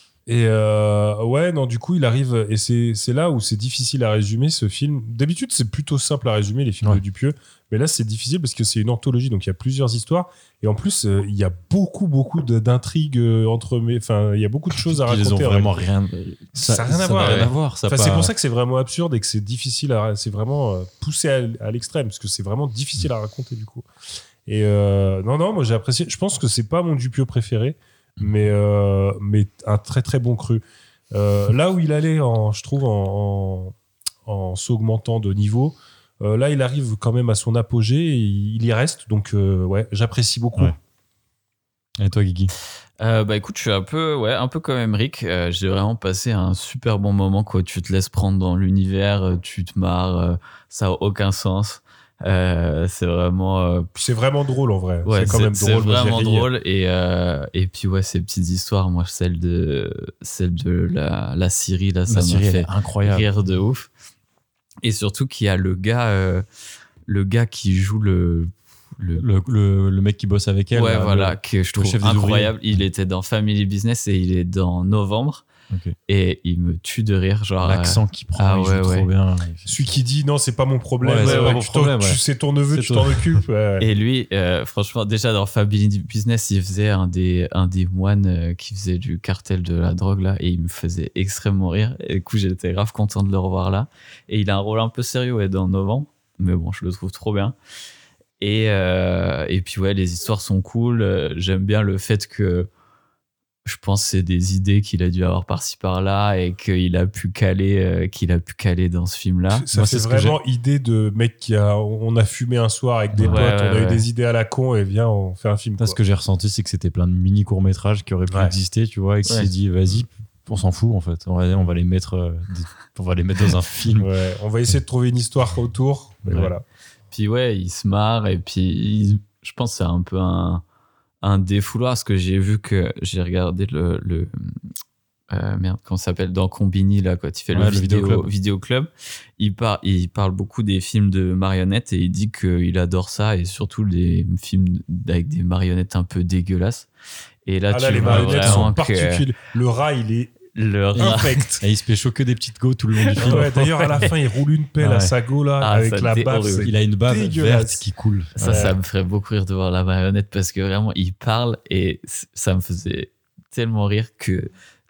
Et euh, ouais, non, du coup, il arrive, et c'est c'est là où c'est difficile à résumer ce film. D'habitude, c'est plutôt simple à résumer les films Ouais. de Dupieux, mais là, c'est difficile parce que c'est une anthologie, donc il y a plusieurs histoires, et en plus, euh, il y a beaucoup, beaucoup de- d'intrigues euh, entre mes. Enfin, il y a beaucoup de choses à Puis raconter. ils ont en vraiment rien. Ça a rien à n'a voir, ouais. ça Enfin, pas- c'est pour ça que c'est vraiment absurde et que c'est difficile à, c'est vraiment euh, poussé à, à l'extrême parce que c'est vraiment difficile à raconter du coup. Et euh, non, non, moi j'ai apprécié. Je pense que c'est pas mon Dupieux préféré, Mm. mais euh, mais un très très bon cru. Euh, là où il allait, en, je trouve, en, en, en s'augmentant de niveau, euh, là il arrive quand même à son apogée. Et il y reste, donc euh, ouais, j'apprécie beaucoup. Ouais. Et toi, Guigui Euh, bah écoute, je suis un peu, ouais, un peu comme Emmerich. Euh, J'ai vraiment passé un super bon moment. Quoi. Tu te laisses prendre dans l'univers, euh, tu te marres, euh, ça a aucun sens. Euh, c'est vraiment, euh, C'est vraiment drôle en vrai. ouais, c'est quand même c'est drôle. moi, j'ai vraiment ri. drôle. Et, euh, et puis ouais, ces petites histoires, moi, celle de, celle de la, la Syrie là, ça La m'a série, elle fait est incroyable. rire de ouf. Et surtout qu'il y a le gars, euh, le gars qui joue le, le Le, le- le mec qui bosse avec elle. ouais, là, euh, le- voilà, que je trouve chef des incroyable. Il était dans Family Business et il est dans Novembre. Ok. Et il me tue de rire, genre. L'accent qui prend, Ah il joue ouais, ouais. trop bien. Celui qui dit non, c'est pas mon problème, Ouais, c'est c'est pas pas que mon tu t'en- problème, tu- ouais. c'est ton neveu, C'est tu toi. t'en occupes. ouais. euh, Et lui, euh, franchement, déjà dans Family Business, il faisait un des, un des moines euh, qui faisait du cartel de la drogue là, et il me faisait extrêmement rire. Et du coup, j'étais grave content de le revoir là. Et il a un rôle un peu sérieux ouais, dans Novembre, mais bon, je le trouve trop bien. Et, euh, et puis ouais, les histoires sont cool. Euh, J'aime bien le fait que je pense que c'est des idées qu'il a dû avoir par-ci par-là et qu'il a pu caler, euh, qu'il a pu caler dans ce film-là. Ça Moi, c'est c'est ce que vraiment idée de mec qui a. On a fumé un soir avec des Ouais, potes, on a ouais, eu ouais. des idées à la con et viens, on fait un film. Là, ce quoi. que j'ai ressenti, c'est que c'était plein de mini courts-métrages qui auraient pu Ouais. exister, tu vois, et qui Ouais. s'est dit, vas-y, on s'en fout, en fait. On va, on va les mettre, euh, des- on va les mettre dans un film. Ouais, on va essayer de trouver une histoire autour. mais Ouais. voilà. Puis ouais, il se marre et puis il- je pense que c'est un peu un, un défouloir parce que j'ai vu que j'ai regardé le. le euh, merde, comment ça s'appelle Dans Combini, là, quand il fait Ouais, le, le vidéo, vidéoclub. vidéoclub, il, par- il parle beaucoup des films de marionnettes et il dit qu'il adore ça et surtout des films avec des marionnettes un peu dégueulasses. Et là, Ah tu là, les vois marionnettes vraiment sont que particulières. Ah, Le rat, il est Le rat- infect. Et il se fait choquer des petites go tout le long du film. Ouais, D'ailleurs, à la fin, il roule une pelle Ouais. à sa go là, Ah, avec ça, la c'est baffe. horrible. c'est- Il a une bave dégueulasse. verte qui coule. Ça, ça me ferait beaucoup rire de voir la marionnette parce que vraiment, il parle et c- ça me faisait tellement rire que